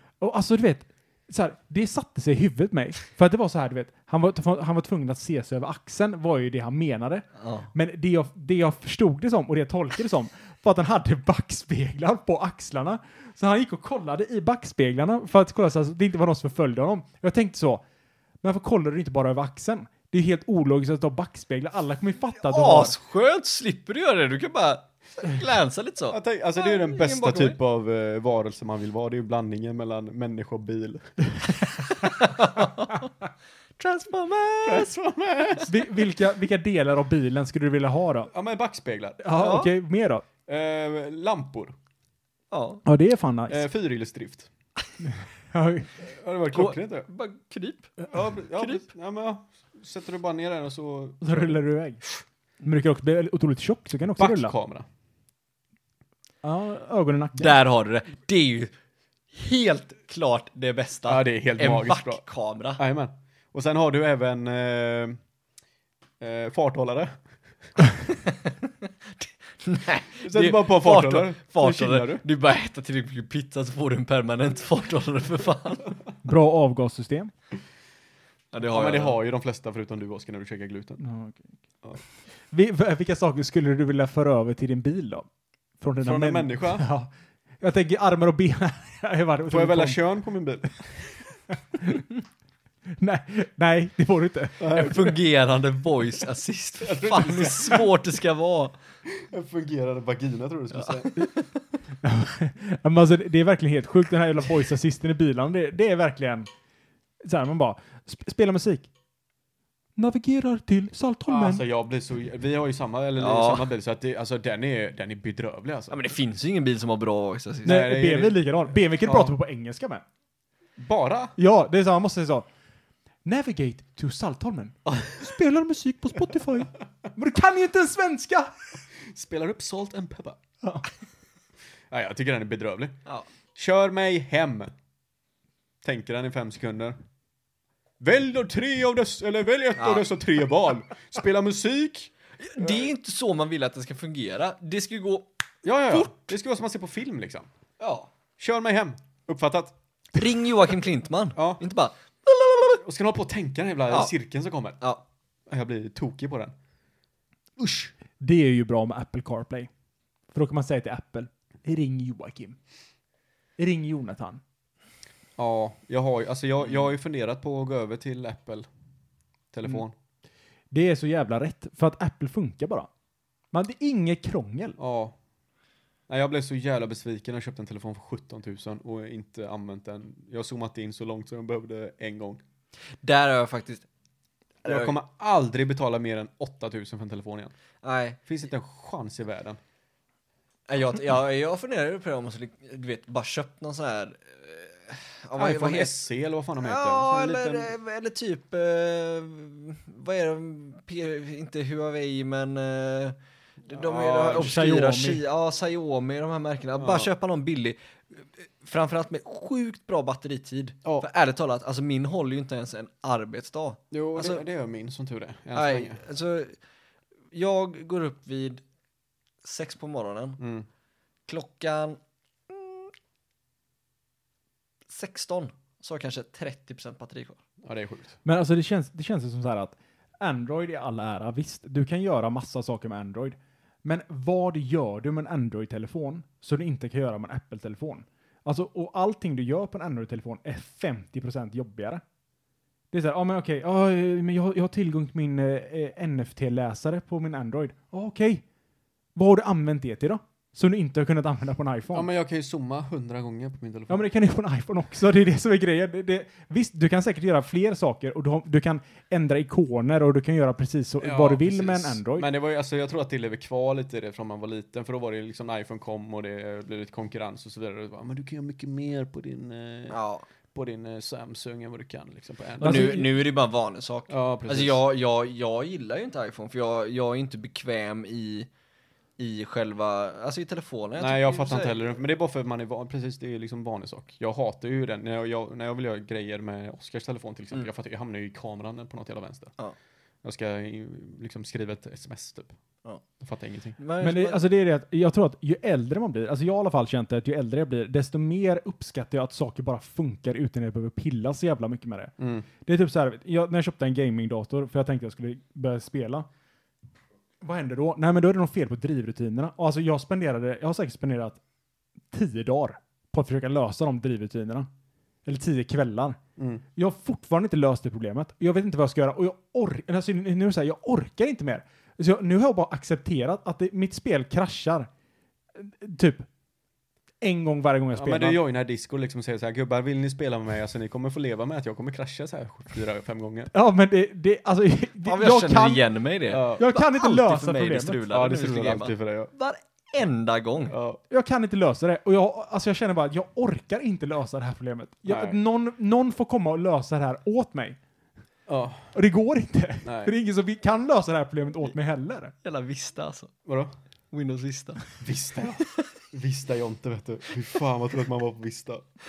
Och alltså du vet, så här, det satte sig i huvudet på mig. För att det var så här, du vet, han var, han var tvungen att se sig över axeln var ju det han menade. Ja. Men det jag, det jag förstod det som och det jag tolkade det som var att han hade backspeglar på axlarna. Så han gick och kollade i backspeglarna för att kolla så att det inte var någon som förföljde honom. Jag tänkte så, men varför kollar du inte bara över axeln? Det är ju helt ologiskt att du har backspeglar, alla kommer ju fatta att du har... Asskönt, slipper du göra det. Du kan bara glänsa lite så. Jag tänk, alltså det är ju den Ingen bästa bakom typ av eh, varelse man vill vara, det är ju blandningen mellan människa och bil. Transformer! Vi- Vilka, vilka delar av bilen skulle du vilja ha då? ja men backspeglar. Ja, Ja. okej, mer då? Eh, lampor. Ja. Ja, det är fan nice. Eh, Fyrhjulsdrift. Ja, Har det varit Gå- klockrent? ja. Bara kryp. Ja, pre- ja, Kryp. precis. ja, men, ja. Sätter du bara ner den och så... Och så rullar du iväg. Men du kan också bli otroligt tjock, så du kan också rulla. Backkamera. Ja, ögon och nacke. Där har du det. Det är ju helt klart det bästa. Ja, det är helt en magiskt bra. backkamera. Jajamän. Och sen har du även eh, eh, farthållare. Nej. Sätter det är- bara på farthållare. Så farthåll- chillar Farthållare. du. Du bara äter tillräckligt mycket pizza så får du en permanent farthållare för fan. Bra avgassystem. Ja, det Ja, men det redan. har ju de flesta förutom du Oskar när du käkar gluten. Ja, okej. Ja. Vi- v- Vilka saker skulle du vilja föra över till din bil då? Från, dina Från en män- människa? Ja. Jag tänker armar och ben. Jag var- Får jag välja kön på min bil? nej, nej, det får du inte. En fungerande voice assist. Fan hur svårt det ska vara. En fungerande vagina tror du skulle säga. Men alltså, det är verkligen helt sjukt den här jävla voice assisten i bilen. Det, det är verkligen så här, man bara sp- spela musik. Navigerar till Saltholmen. Alltså jag blir så... Vi har ju samma, eller Ja. samma bil så att det, alltså, den, är, den är bedrövlig alltså. Ja men det finns ju ingen bil som har bra voice assist. nej, nej, det är- BMW är likadan. BMW kan du Ja. prata på på engelska med. Bara? Ja, det är så man måste säga så. Navigate to Saltholmen. Spelar musik på Spotify. Men du kan ju inte en svenska! Spelar upp Salt and Pepper. Nej, jag tycker den är bedrövlig. Ja. Kör mig hem. Tänker han i fem sekunder. Välj då tre av dess, eller välj ett av dessa tre val. Spela musik. Det är inte så man vill att det ska fungera. Det ska ju gå... Ja, ja, ja. Det ska vara som man ser på film liksom. Ja. Kör mig hem. Uppfattat. Ring Joakim Klintman. Ja. Inte bara... Och ska ni hålla på och tänka den jävla Ja. cirkeln som kommer. Ja. Jag blir tokig på den. Usch. Det är ju bra med Apple CarPlay. För då kan man säga till Apple, ring Joakim. Ring Jonathan. Ja, jag har ju, alltså jag, jag har ju funderat på att gå över till Apple. Telefon. Det är så jävla rätt, för att Apple funkar bara. Man, det är inget krångel. Ja. Nej, jag blev så jävla besviken när jag köpte en telefon för 17 000 och inte använt den. Jag har zoomat in så långt som jag behövde en gång. Där har jag faktiskt... Jag kommer aldrig betala mer än 8 000 för en telefon igen. Nej. Finns inte en chans i världen. Nej, Jag, jag, jag funderar ju på det om man skulle, du vet, bara köpt någon sån här... eh, ja, vad- vad iPhone heter- SE eller vad fan de heter. Ja, En sån eller, liten- eller typ... Eh, vad är de? P- inte Huawei, men... Eh, de de är Ja, de här obskyra... Xiaomi. Ki- Ja, Xiaomi, de här märkena. Ja. Bara köpa någon billig. Framförallt med sjukt bra batteritid. Ja. För ärligt talat, alltså min håller ju inte ens en arbetsdag. Jo, det, alltså- det gör min som tur är. Än så Nej, länge. alltså, jag går upp vid sex på morgonen. Mm. Klockan mm, 16 så har jag kanske 30% batteri kvar. Ja, det är sjukt. Men alltså det känns, det känns ju som så här att Android i all ära, visst, du kan göra massa saker med Android. Men vad gör du med en Android-telefon som du inte kan göra med en Apple-telefon? Alltså, och allting du gör på en Android-telefon är 50% jobbigare. Det är så här, ja men okej, ja, eh, men jag, jag har tillgång till min eh, eh, NFT-läsare på min Android. Ja okej, vad har du använt det till då? Som du inte har kunnat använda på en iPhone? Ja, men jag kan ju zooma hundra gånger på min telefon. Ja, men det kan du göra på en iPhone också. Det är det som är grejen. Det, det, visst, du kan säkert göra fler saker och du, har, du kan ändra ikoner och du kan göra precis så, Ja, vad du vill med precis. en Android. Men det var ju, alltså, jag tror att det lever kvar lite i det från man var liten, för då var det ju liksom när iPhone kom och det blev lite konkurrens och så vidare. Och bara, men du kan göra mycket mer på din, eh, Ja. på din eh, Samsung än vad du kan liksom på Och Android. Alltså, nu, nu är det bara en vanesak. Ja, precis. Alltså jag, jag, jag gillar ju inte iPhone för jag, jag är inte bekväm i, i själva, alltså i telefonen. Nej, jag tycker- så fattar inte här- heller. Men det är bara för att man är van, precis, det är ju liksom vanlig sak. Jag hatar ju den. När jag, jag, när jag vill göra grejer med Oskars telefon till exempel, Mm. jag, fattar, jag hamnar ju i kameran på något jävla vänster. Ja. Jag ska i- liksom skriva ett sms typ. Ja. Jag fattar ingenting. Men det, alltså det är det att jag tror att ju äldre man blir, alltså jag har i alla fall känt det att ju äldre jag blir, desto mer uppskattar jag att saker bara funkar utan att jag behöver pilla så jävla mycket med det. Mm. Det är typ så här, jag, när jag köpte en gamingdator för jag tänkte jag skulle börja spela. Vad hände då? Nej, men då är det något fel på drivrutinerna. Och alltså jag spenderade, jag har säkert spenderat tio dagar på att försöka lösa de drivrutinerna. Eller tio kvällar. Mm. Jag har fortfarande inte löst det problemet. Jag vet inte vad jag ska göra och jag, or- alltså, nu är det så här, jag orkar inte mer. Så jag, nu har jag bara accepterat att det, mitt spel kraschar. eh, Typ en gång varje gång jag Ja, spelar. men du joinar disco liksom och säger så här, gubbar vill ni spela med mig? Alltså ni kommer få leva med att jag kommer krascha så här fyra, fem gånger. Ja, men det, det alltså, det, Fan, jag, kan, igen mig i det. Ja, jag kan inte Alltid lösa för mig problemet. Det strular. ja det Nu ska ser jag alltid för dig. Ja. bara- Varenda gång. Ja. jag kan inte lösa det. Och jag, alltså jag känner bara att jag orkar inte lösa det här problemet. Jag, Nej. någon, någon får komma och lösa det här åt mig. Ja. Och det går inte. Nej. För det är ingen som vi- kan lösa det här problemet åt mig heller. Jävla Vista alltså. Vadå? Windows Vista. Vista. Vista Jonte vet du. Fy fan vad trött man var på Vista.